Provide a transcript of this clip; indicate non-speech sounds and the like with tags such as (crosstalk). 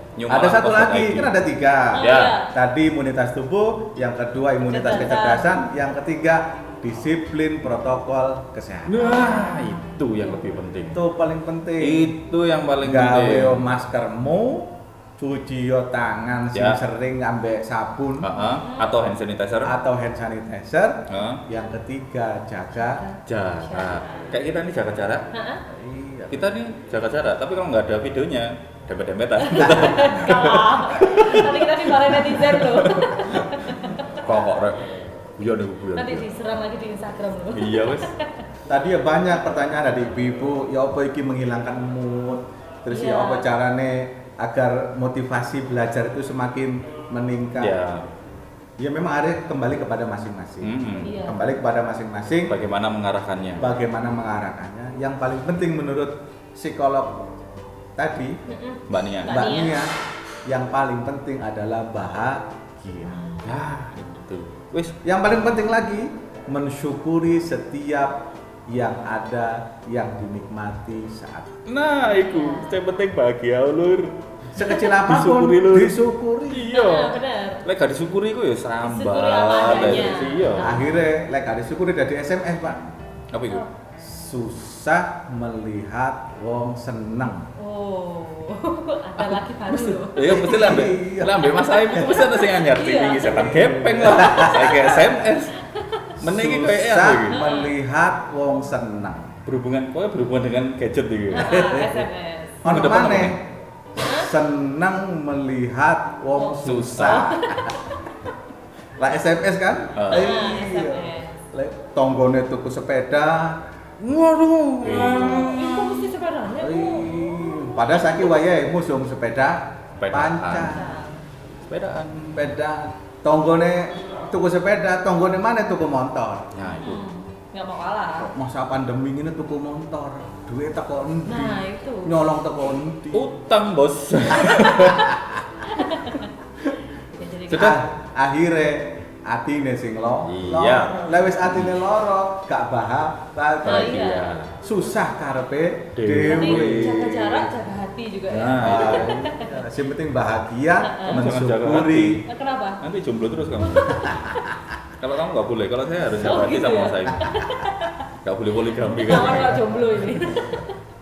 Ada satu lagi, kan ada tiga. Oh, Ya. iya. Tadi imunitas tubuh, yang kedua imunitas Kecerdasan. kecerdasan, yang ketiga disiplin protokol kesehatan. Nah, itu yang lebih penting. Itu paling penting. Itu yang paling Gawe penting. yo maskermu, cuci yo tangan sing Ya. sering ambek sabun Heeh, atau hand sanitizer. atau hand sanitizer. Heeh. Yang ketiga jaga jarak. Kayak kita nih jaga jarak. Heeh. iya. Kita nih jaga jarak, tapi kalau nggak ada videonya, dempet-dempetan. (laughs) Kalah. Nanti kita dimarahin netizen loh. Kok kok Iya nih gue. Nanti diserang lagi di Instagram loh. Iya wes. (laughs) Tadi ya banyak pertanyaan dari ibu-ibu, ya apa iki menghilangkan mood, terus ya Iya. apa carane agar motivasi belajar itu semakin meningkat. Ya. Ya memang ada kembali kepada masing-masing. Mm-mm. Iya. Kembali kepada masing-masing Bagaimana mengarahkannya? bagaimana mengarahkannya. Yang paling penting menurut psikolog tadi. Mbak Nia. Mbak. Nia, yang paling penting adalah bahagia. Nah, itu. Wes, Yang paling penting lagi mensyukuri setiap yang ada yang dinikmati saat Nah, itu yang penting bahagia ulur. sekecil apa pun Disyukuri, Lur. disyukuri. Nah, Iya. benar. Lek gak disyukuri ku ya sambat. Apa adanya. Iya. Akhirnya lek gak disyukuri dari SMS pak. Apa itu? Susah melihat wong seneng. Oh, ada lagi baru loh. Ya mesti lambe. Iya. Lambe Mas Aib itu mesti ada sing anyar Iya. tinggi setan gepeng lah. Saya kayak SMS. Meniki kayak Susah apa iki? melihat wong seneng. Berhubungan pokoknya berhubungan dengan gadget iki. (laughs) SMS. Ono nih? seneng melihat wong susah. (laughs) Lah SMS kan? Ah. Ah, Iya. SMS. Lek tonggone tuku sepeda. Waduh. Itu mesti sepedanya. Padahal saiki wayahe musuh sepeda Sepedaan. panca. Sepedaan. Sepeda tonggone tuku sepeda, tonggone mana tuku motor. Nah, itu. Hmm, nggak mau kalah. Masa pandemi ini tuku motor, duit teko endi? Nah, itu. Nyolong teko endi? Utang, Bos. (laughs) (laughs) Ya, jadi Sudah. Ah, akhirnya atine sing lo. Iya. Lah wis atine loro, gak bahas Oh, iya. Susah karepe dewe. jaga jarak, jaga hati juga ya. Nah, Ah, (laughs) iya. Penting bahagia, mensyukuri. Nah, kenapa? Nanti jomblo terus kamu. (laughs) kalau kamu nggak boleh, kalau saya harus Oh, jaga hati gitu sama ya? saya. Nggak boleh poligami kan. nggak jomblo ini.